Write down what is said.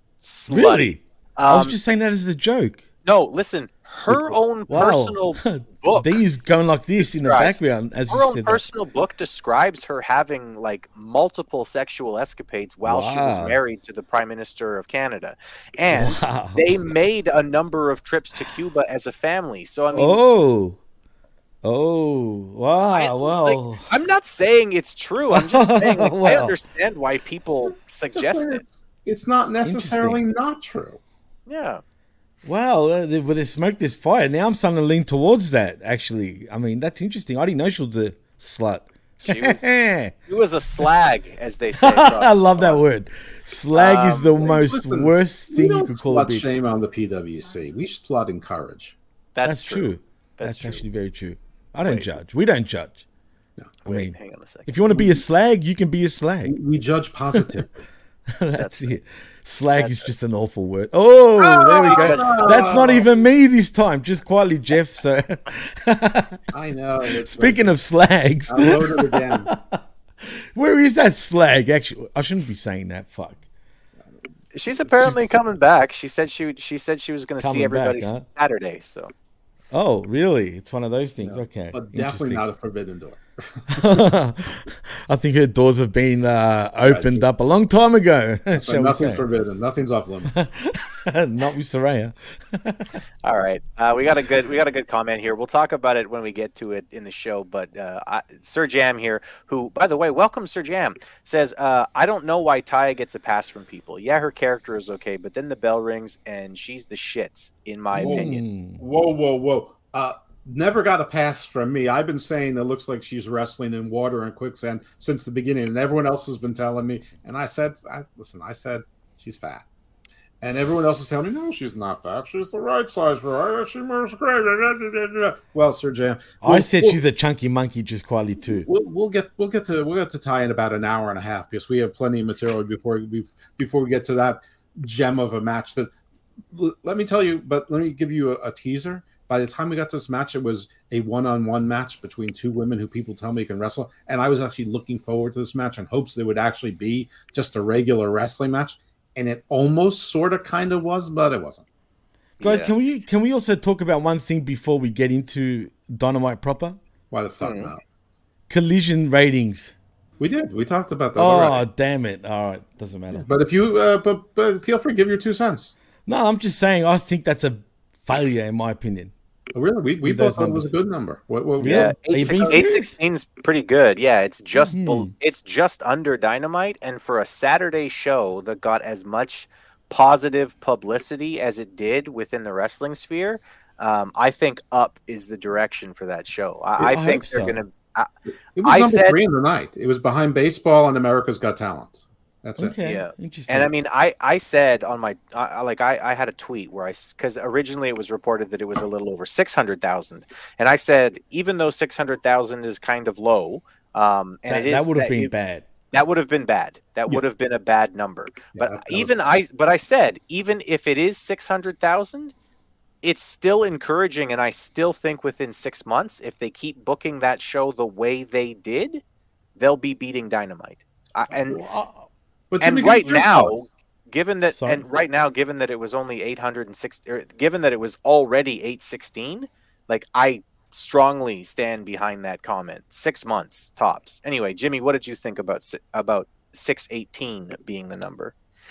slut! Really? I was Um, just saying that as a joke. No, listen. Her own Wow. personal book. These going like this in the background as her you own said. that. personal book describes her having like multiple sexual escapades while she was married to the Prime Minister of Canada, and Wow. they made a number of trips to Cuba as a family. So I mean, Oh, oh, wow, well, I'm not saying it's true. I'm just saying like, I understand why people suggest it. It's, it's not necessarily not true. Yeah. Wow, uh, with the smoke, there's fire. Now I'm starting to lean towards that. Actually, I mean that's interesting. I didn't know she was a slut. She was, she was a slag, as they say. I love that word. Slag is the Um, most Listen, worst thing you could call a bitch. shame on the PWC. We slut encourage. That's, true. That's That's, true. actually very true. I don't judge. We don't judge. No. I mean, hang on a second. if you want to be a slag, you can be a slag. We judge positively. That's it. Slag is just an awful word. Oh, there we go. Ah! That's not even me this time. Just quietly, Jeff. So, I know. it's speaking of slags, I wrote it again. where is that slag? Actually, I shouldn't be saying that. Fuck. She's apparently coming back. She said she she said she was going to see Coming back, everybody huh? Saturday. So Oh, really? It's one of those things. okay. But definitely not a forbidden door. I think her doors have been uh, opened up a long time ago. But shall we nothing's say. forbidden. Nothing's off limits. Not with Saraya. all right, uh, we got a good we got a good comment here. We'll talk about it when we get to it in the show. But uh, I, Sir Jam here, who by the way, welcome Sir Jam, says uh, I don't know why Taya gets a pass from people. Yeah, her character is okay, but then the bell rings and she's the shits, in my Whoa. opinion. Whoa, whoa, whoa. Never got a pass from me. I've been saying that looks like she's wrestling in water and quicksand since the beginning, and everyone else has been telling me. And I said, I, listen, I said she's fat. And everyone else is telling me, no, she's not fat. She's the right size for her. She moves great. Well, Sir Jam, I we'll- said we'll- she's a chunky monkey just quietly too. We'll, we'll get we'll get to we'll get to tie in about an hour and a half because we have plenty of material before we before we get to that gem of a match. That let me tell you, but let me give you a, a teaser. By the time we got to this match, it was a one-on-one match between two women who people tell me can wrestle, and I was actually looking forward to this match in hopes it would actually be just a regular wrestling match, and it almost sort of kind of was, but it wasn't. Guys, Yeah. can we can we also talk about one thing before we get into Dynamite proper? Why the fuck Mhm. not? Collision ratings. We did. We talked about that Oh, already. damn it. All right, doesn't matter. But if you, uh, but but feel free, give your two cents. No, I'm just saying I think that's a failure in my opinion. Oh, Really, we, we both those thought it was a good number. What, what, Yeah, Are you eight being six- eight serious? sixteen is pretty good. Yeah, it's just bel- Mhm. it's just under Dynamite, and for a Saturday show that got as much positive publicity as it did within the wrestling sphere, um, I think up is the direction for that show. I, I I think they're so. gonna. I, It was I number said- three in the night. It was behind baseball and America's Got Talent. That's it. Okay, Yeah. interesting. and I mean, I I said on my I, I- like I I had a tweet where I because originally it was reported that it was a little over six hundred thousand, and I said even though six hundred thousand is kind of low, um, and that, it is that would have been you- bad. That would have been bad. That Yeah. would have been a bad number. Yeah, but that- that even I, but I said, even if it is six hundred thousand, it's still encouraging, and I still think within six months, if they keep booking that show the way they did, they'll be beating Dynamite. I, and But and right now, thought. given that, Sorry. and right now, given that it was only eight hundred and sixty, given that it was already eight sixteen, like I strongly stand behind that comment. Six months tops. Anyway, Jimmy, what did you think about si- about six eighteen being the number?